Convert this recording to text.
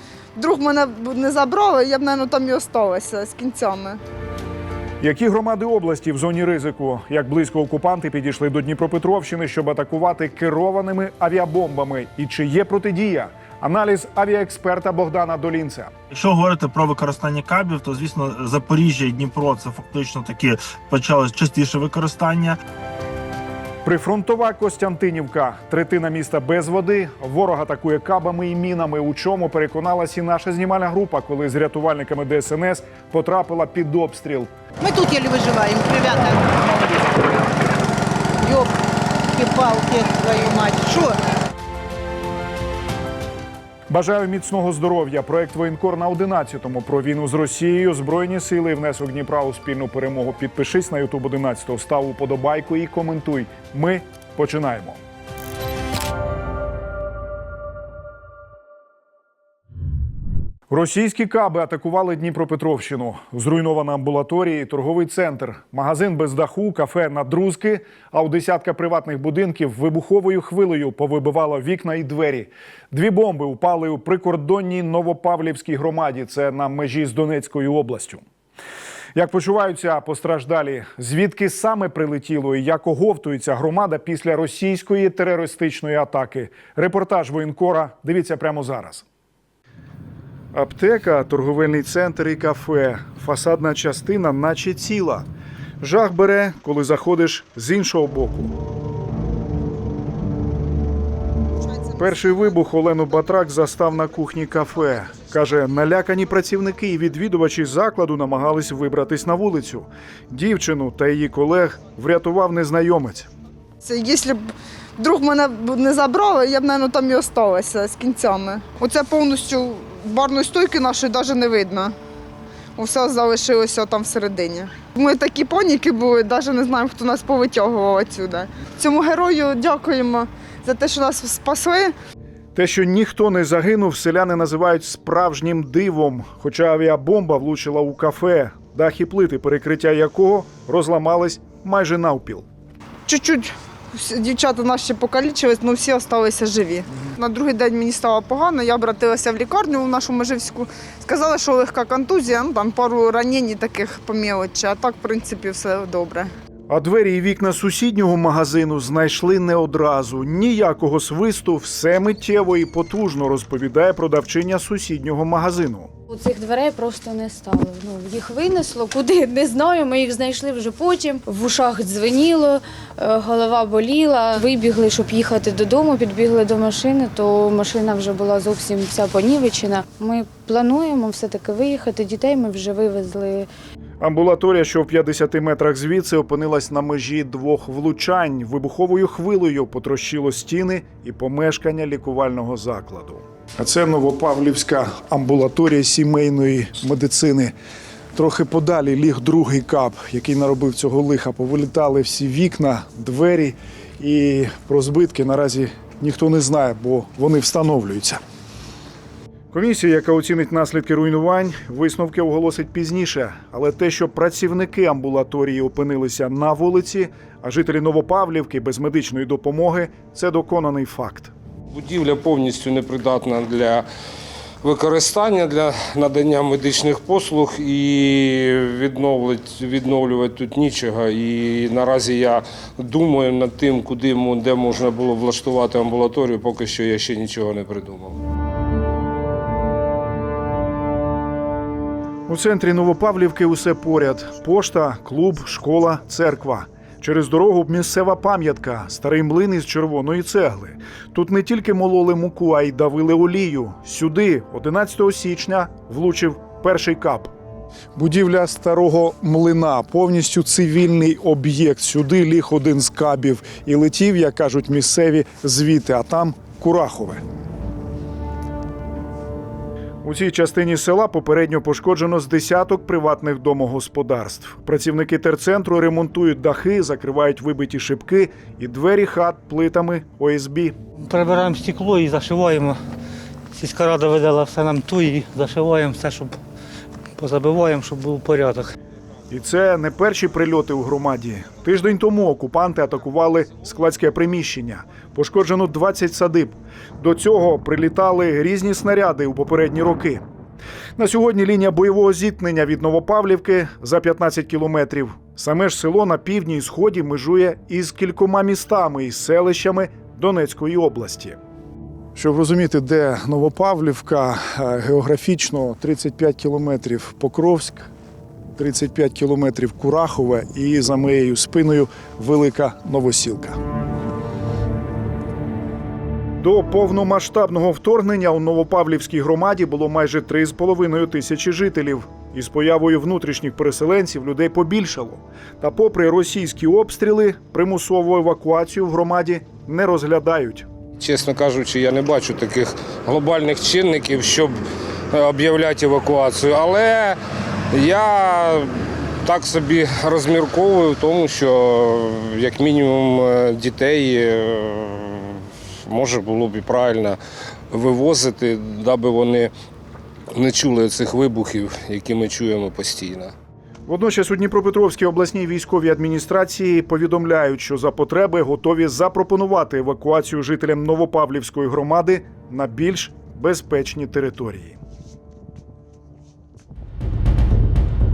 вдруг мене не забрали, я б, мабуть, там і осталася з кінцями. Які громади області в зоні ризику? Як близько окупанти підійшли до Дніпропетровщини, щоб атакувати керованими авіабомбами? І чи є протидія? Аналіз авіаексперта Богдана Долінця. Якщо говорити про використання кабів, то звісно Запоріжжя і Дніпро це фактично такі почали частіше використання. Прифронтова Костянтинівка, третина міста без води. Ворог атакує кабами і мінами. У чому переконалась і наша знімальна група, коли з рятувальниками ДСНС потрапила під обстріл. Ми тут є виживаємо, ребята. Йоп, палки твою мать. Що? Бажаю міцного здоров'я. Проект воєнкор на 11-му про війну з Росією, збройні сили і внесок Дніпра у спільну перемогу. Підпишись на Ютуб 11 став уподобайку і коментуй. Ми починаємо. Російські каби атакували Дніпропетровщину. Зруйнована амбулаторія, торговий центр, магазин без даху, кафе на друзки. А у десятка приватних будинків вибуховою хвилею повибивало вікна і двері. Дві бомби упали у прикордонній Новопавлівській громаді. Це на межі з Донецькою областю. Як почуваються постраждалі? Звідки саме прилетіло і як оговтується громада після російської терористичної атаки? Репортаж воєнкора. Дивіться прямо зараз. Аптека, торговельний центр і кафе. Фасадна частина, наче ціла. Жах бере, коли заходиш з іншого боку. Перший вибух Олену Батрак застав на кухні кафе. Каже, налякані працівники і відвідувачі закладу намагались вибратись на вулицю. Дівчину та її колег врятував незнайомець. Це якщо б вдруг мене не забрали, я б, мабуть, там і осталася з кінцями. Оце повністю барної стойки нашої навіть не видно. Усе залишилося там всередині. Ми такі паніки були, навіть не знаємо, хто нас повитягував отсюди. Цьому герою дякуємо за те, що нас спасли. Те, що ніхто не загинув, селяни називають справжнім дивом. Хоча авіабомба влучила у кафе, дах і плити, перекриття якого розламались майже навпіл. Чуть-чуть дівчата наші покалічились, але всі залишилися живі. На другий день мені стало погано, я обратилася в лікарню в нашу Меживську. Сказали, що легка контузія, ну там пару ранень таких по мелочі, а так, в принципі, все добре. А двері і вікна сусіднього магазину знайшли не одразу. Ніякого свисту, все миттєво і потужно розповідає продавчиня сусіднього магазину. Цих дверей просто не стало. Ну їх винесло куди не знаю. Ми їх знайшли вже потім. В ушах дзвеніло, е, голова боліла. Вибігли, щоб їхати додому. Підбігли до машини, то машина вже була зовсім вся понівечена. Ми плануємо все таки виїхати. Дітей ми вже вивезли Амбулаторія, що в 50 метрах звідси, опинилась на межі двох влучань. Вибуховою хвилею потрощило стіни і помешкання лікувального закладу. А це Новопавлівська амбулаторія сімейної медицини. Трохи подалі ліг другий кап, який наробив цього лиха. Повилітали всі вікна, двері і про збитки наразі ніхто не знає, бо вони встановлюються. Комісія, яка оцінить наслідки руйнувань, висновки оголосить пізніше. Але те, що працівники амбулаторії опинилися на вулиці, а жителі Новопавлівки без медичної допомоги це доконаний факт. Будівля повністю непридатна для використання, для надання медичних послуг і відновлювати тут нічого. І наразі я думаю над тим, куди де можна було влаштувати амбулаторію, поки що я ще нічого не придумав. У центрі Новопавлівки усе поряд: пошта, клуб, школа, церква. Через дорогу місцева пам'ятка, старий млин із червоної цегли. Тут не тільки мололи муку, а й давили олію. Сюди, 11 січня, влучив перший кап. Будівля старого млина, повністю цивільний об'єкт. Сюди ліг один з кабів і летів, як кажуть місцеві, звідти, а там Курахове. У цій частині села попередньо пошкоджено з десяток приватних домогосподарств. Працівники терцентру ремонтують дахи, закривають вибиті шибки і двері хат плитами ОСБ. Прибираємо стекло і зашиваємо. Сільська рада видала все нам ту і зашиваємо все, щоб позабиваємо, щоб був порядок. І це не перші прильоти у громаді. Тиждень тому окупанти атакували складське приміщення. Пошкоджено 20 садиб. До цього прилітали різні снаряди у попередні роки. На сьогодні лінія бойового зіткнення від Новопавлівки за 15 кілометрів. Саме ж село на півдні і сході межує із кількома містами і селищами Донецької області. Щоб розуміти, де Новопавлівка, е, географічно 35 кілометрів Покровськ, 35 кілометрів Курахове і за моєю спиною Велика Новосілка. До повномасштабного вторгнення у Новопавлівській громаді було майже 3,5 тисячі жителів. Із появою внутрішніх переселенців людей побільшало. Та, попри російські обстріли, примусову евакуацію в громаді не розглядають. Чесно кажучи, я не бачу таких глобальних чинників, щоб е, об'являти евакуацію. Але я так собі розмірковую в тому, що як мінімум е, дітей е, може було б і правильно вивозити, даби вони не чули цих вибухів, які ми чуємо постійно. Водночас у Дніпропетровській обласній військовій адміністрації повідомляють, що за потреби готові запропонувати евакуацію жителям Новопавлівської громади на більш безпечні території.